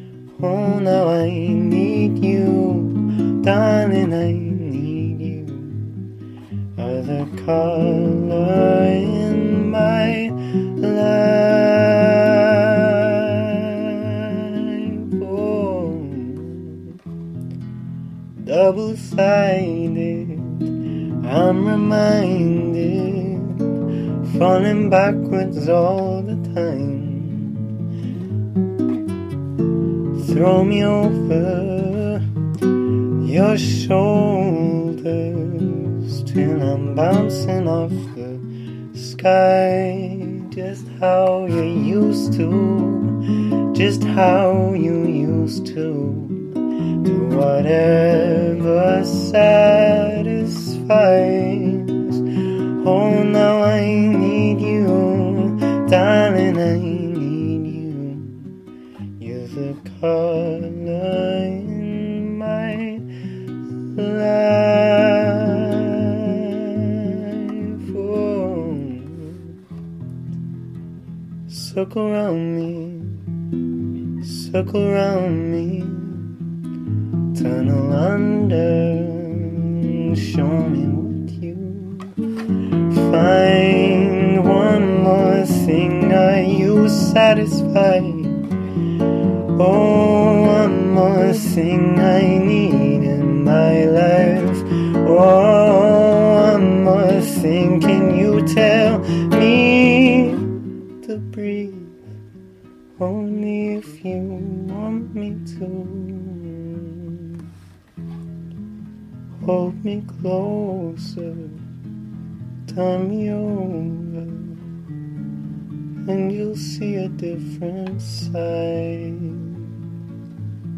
Oh, now I need you, darling, I need you. Other color in my life. Oh, double sided, I'm reminded, falling backwards all the time. Throw me over your shoulders till I'm bouncing off the sky. Just how you used to, just how you used to do whatever satisfies. Oh, now I need you, darling, I need you. You're the color in my life. Oh. Circle around me, circle around me, tunnel under, show me what you find. One more thing, are you satisfied? Oh, one more thing I need in my life. Oh, one more thing. Can you tell me to breathe? Only if you want me to. Hold me closer, turn me over and you'll see a different side.